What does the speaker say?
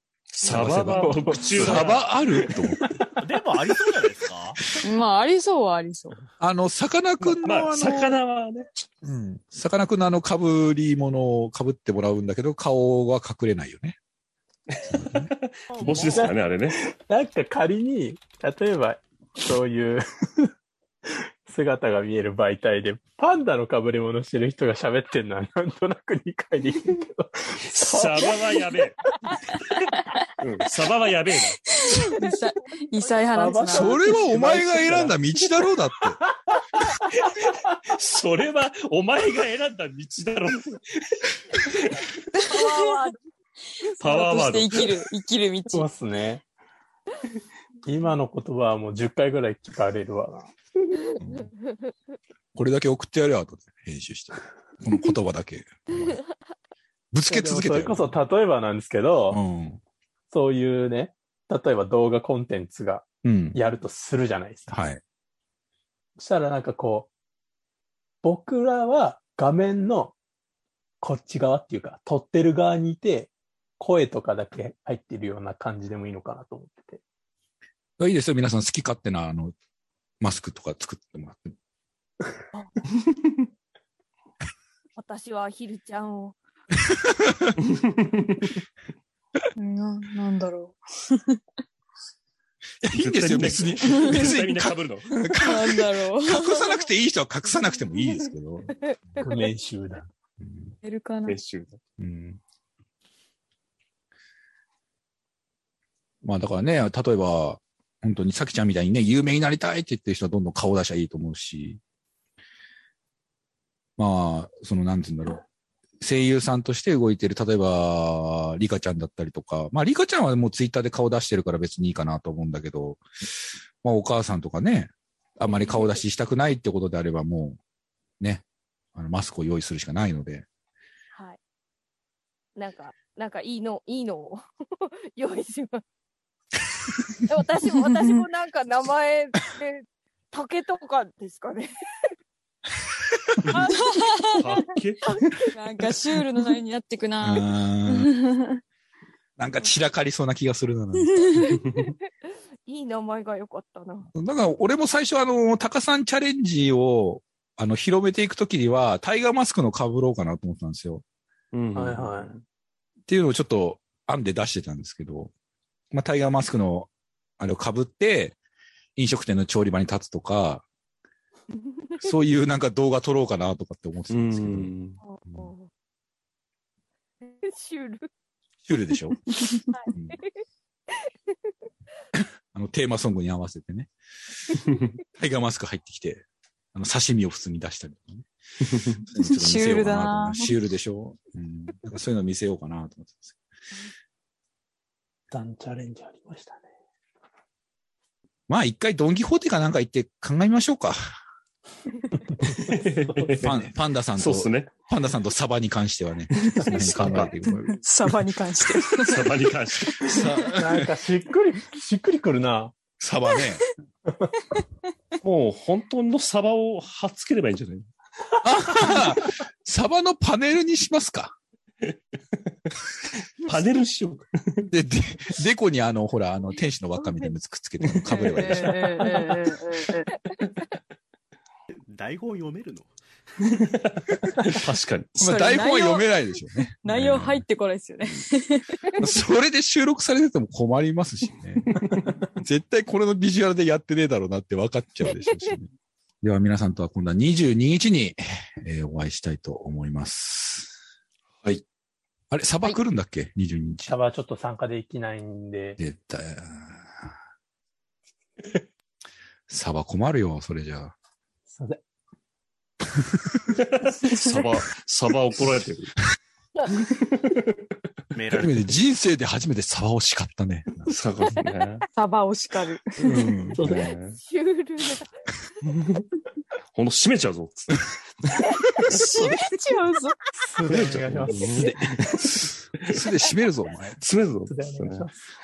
サバだ。口はサバあると思って。でもありそうじゃないですか。まあ、ありそうはあり そう。あの、さかなクンのあの、まあ、魚はね。うん。さかなクンのあの、被り物を被ってもらうんだけど、顔は隠れないよね。帽子ですからね、あれね。なんか仮に、例えば、そういう 姿が見える媒体で、パンダの被り物してる人が喋ってんのはなんとなく理解できるけど、サバはやべえ。うん、サバはやべえ異彩異彩放つな。サそバれはお前が選んだ道だろうだって。な。それは、お前が選んだ道だろ。パワーワーそドれとして生きる、生きるそう道っ。すね。今の言葉はもう10回ぐらい聞かれるわな。これだけ送ってやるよ、後で編集して。この言葉だ け。ぶつけ続けてそやれるこそ例えばなんですけど、うん。そういうね、例えば動画コンテンツがうん。やるとするじゃないですか。はい。そしたらなんかこう、僕らは画面のこっち側っていうか、撮ってる側にいて、声とかだけ入ってるような感じでもいいのかなと思って て。いいですよ、皆さん好き勝手な、あの、マスクとか作ってもらって。私はアヒルちゃんを。 な、なんだろいいんですよ、別に。別絶対みんにな被るの。う。なんだろう。隠さなくていい人は隠さなくてもいいですけど。練習だ。いるかな。練習うん。まあだからね、例えば、本当にさきちゃんみたいにね、有名になりたいって言ってる人はどんどん顔出しゃいいと思うし、まあ、その、なんて言うんだろう。声優さんとして動いてる、例えば、リカちゃんだったりとか、まあ、リカちゃんはもうツイッターで顔出してるから別にいいかなと思うんだけど、まあ、お母さんとかね、あんまり顔出ししたくないってことであれば、もう、ね、あのマスクを用意するしかないので、はい。なんか、なんかいいの、いいのを 用意し ます。で私も、私もなんか名前で、竹とかですかね。あ竹なんかシュールなのになってくうな。ーん、なんか散らかりそうな気がするな。なんかいい名前が良かったな。だから俺も最初あの、タカさんチャレンジをあの広めていくときには、タイガーマスクの被ろうかなと思ったんですよ。うん。はいはっていうのをちょっと編んで出してたんですけど、まあタイガーマスクのあれを被って、飲食店の調理場に立つとか、そういうなんか動画撮ろうかなとかって思ってたうんですけど、ん。シュール。シュールでしょ、うんあの、テーマソングに合わせてね、タイガーマスク入ってきて、あの、刺身を普通に出したりとかね。 そういうのちょっと見せようかと思いますシュールでしょうん。なんかそういうの見せようかなと思ってます。ダンチャレンジありましたね。まあ一回ドンキホーテかなんか行って考えましょうか。パンパンダさんそとうっ、すね。パンダさんとサバに関してはね、その辺考えていこうサバに関して。サバに関して。なんかしっくり、しっくりくるな。サバ ね。もう本当のサバを貼っつければいいんじゃないサバのパネルにしますか。パネルしようか。で、で、でこにあの、ほら、あの、天使の輪っかみたいなやつくっつけて、かぶればいいでしょ。台本読めるの確かに。まあ、台本は読めないでしょうね。内容入ってこないですよね。 それで収録されてても困りますしね。絶対これのビジュアルでやってねえだろうなって分かっちゃうでしょうしね。では皆さんとは今度は22日に、えーお会いしたいと思います。はい。あれ、サバ来るんだっけ、?22 日サ。バはちょっと参加できないんで、絶対。サバ困るよ、それじゃあ。すいません。サバ、サバ怒られてる。メ ールあ初めるて人生で初めてサバを叱ったね。サバね。サバを叱る。うんそうだねねシュールな。ほんと閉めちゃうぞ。つって閉めちゃうぞ。お願いします。素手素で締めるぞ、お前。詰めるぞ。素手お願いし